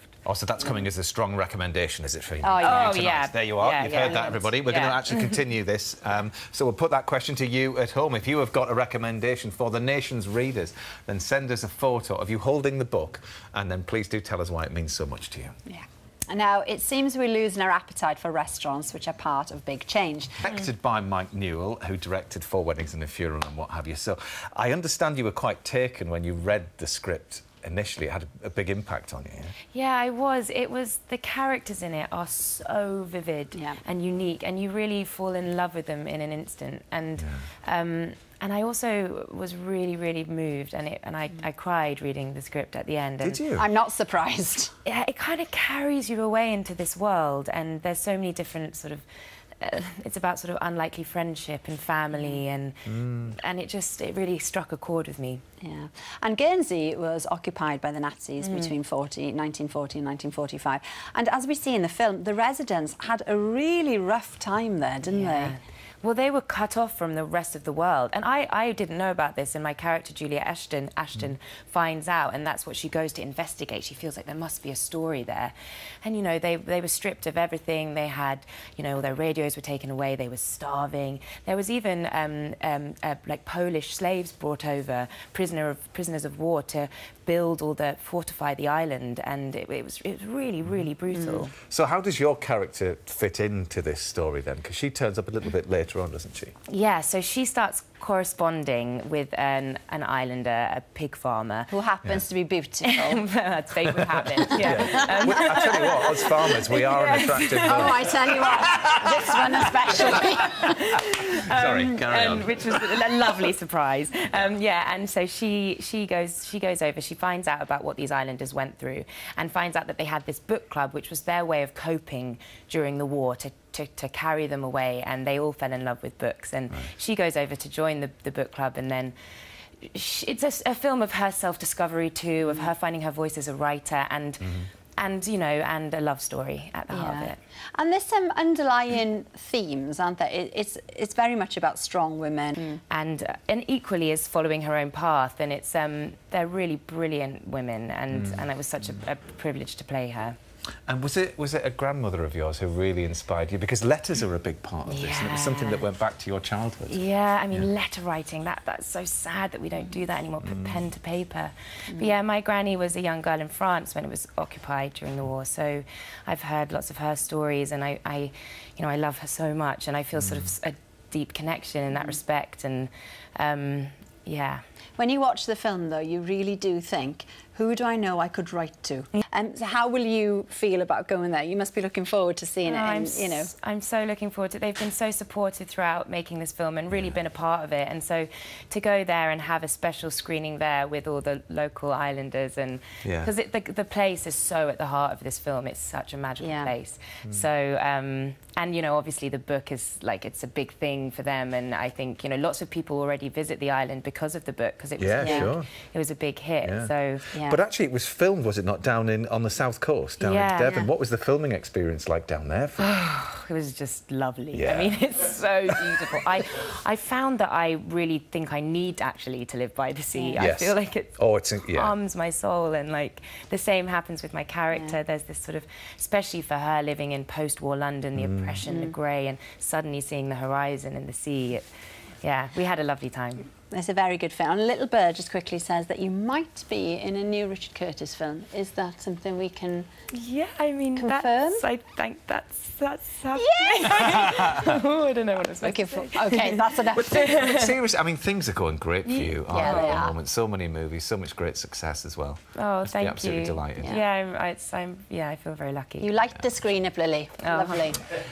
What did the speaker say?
Oh, so that's coming as a strong recommendation, is it, for you? Oh, yeah. Oh, tonight? yeah. There you are. Yeah, You've yeah. heard that, everybody. We're going to actually continue this. Um, so we'll put that question to you at home. If you have got a recommendation for the nation's readers, then send us a photo of you holding the book, and then please do tell us why it means so much to you. Yeah. Now, it seems we're losing our appetite for restaurants, which are part of big change. Directed by Mike Newell, who directed Four Weddings and a Funeral and what have you. So I understand you were quite taken when you read the script initially. It had a, a big impact on you. yeah? Yeah, I was. It was the characters in it are so vivid Yeah. and unique, and you really fall in love with them in an instant. And um, and I also was really, really moved, and it, and I, I cried reading the script at the end. and Did you? I'm not surprised. Yeah, it kind of carries you away into this world, and there's so many different sort of. Uh, it's about sort of unlikely friendship and family, and and it just it really struck a chord with me. Yeah. And Guernsey was occupied by the Nazis between 40, 1940 and 1945. And as we see in the film, the residents had a really rough time there, didn't they? Well, they were cut off from the rest of the world, and I, I didn't know about this. And my character Juliet Ashton Ashton finds out, and that's what she goes to investigate. She feels like there must be a story there, and you know they they were stripped of everything. They had you know their radios were taken away. They were starving. There was even um, um, uh, like Polish slaves brought over, prisoner of prisoners of war to build all the fortify the island, and it, it was it was really really brutal. So how does your character fit into this story then? Because she turns up a little bit later on, doesn't she? Yeah, so she starts corresponding with an, an islander, a pig farmer. Who happens to be beautiful. That's fake what happened. Yeah. We- I tell you what, as farmers, we are an attractive oh, bunch. I tell you what, this one especially. Sorry, carry Um, on. which was a lovely surprise. Um, yeah, and so she she goes she goes over. She finds out about what these islanders went through, and finds out that they had this book club, which was their way of coping during the war to. To, to carry them away, and they all fell in love with books. And she goes over to join the, the book club, and then sh it's a, a film of her self-discovery too, of her finding her voice as a writer, and and you know, and a love story at the heart of it. And there's some underlying themes, aren't there? It, it's, it's very much about strong women. and uh, and equally is following her own path. And it's um, they're really brilliant women, and and it was such a, a privilege to play her. And was it was it a grandmother of yours who really inspired you? Because letters are a big part of this, and it? Was something that went back to your childhood. Yeah, I mean, letter writing, that, that's so sad that we don't do that anymore, put mm. pen to paper. But mm. yeah, my granny was a young girl in France when it was occupied during the war, so I've heard lots of her stories, and I, I you know, I love her so much, and I feel sort of mm. a deep connection in that respect, and um, yeah. When you watch the film, though, you really do think, who do I know I could write to? And so how will you feel about going there? You must be looking forward to seeing Oh, it, I'm, and, you know. s- I'm so looking forward to it. They've been so supportive throughout making this film and really been a part of it. And so to go there and have a special screening there with all the local islanders and Yeah. because the, the place is so at the heart of this film. It's such a magical Yeah. place. So um, and you know obviously the book is like it's a big thing for them. And I think you know lots of people already visit the island because of the book. book because it was Yeah, big. sure. it was a big hit. Yeah. So Yeah. But actually, it was filmed, was it not, down in on the south coast, down Yeah. in Devon? Yeah. What was the filming experience like down there? For it was just lovely. Yeah. I mean, it's so beautiful. I I found that I really think I need actually to live by the sea. I feel like it Oh, it's yeah. calms my soul, and like the same happens with my character. There's this sort of, especially for her living in post-war London, the Mm. oppression, the grey, and suddenly seeing the horizon and the sea. It, yeah, we had a lovely time. It's a very good film. And Little Bird just quickly says that you might be in a new Richard Curtis film. Is that something we can... Yeah, I mean, Confirm? that's, I think that's that's happening. oh, I don't know what it's Looking for... OK, that's enough. Seriously, I mean, things are going great for you, Yeah, they, they at the moment? So many movies, so much great success as well. Oh, Must be thank absolutely you. delighted. Yeah, I'm, I, it's, I'm, yeah, I feel very lucky. You light the screen up, Lily. Oh. Lovely.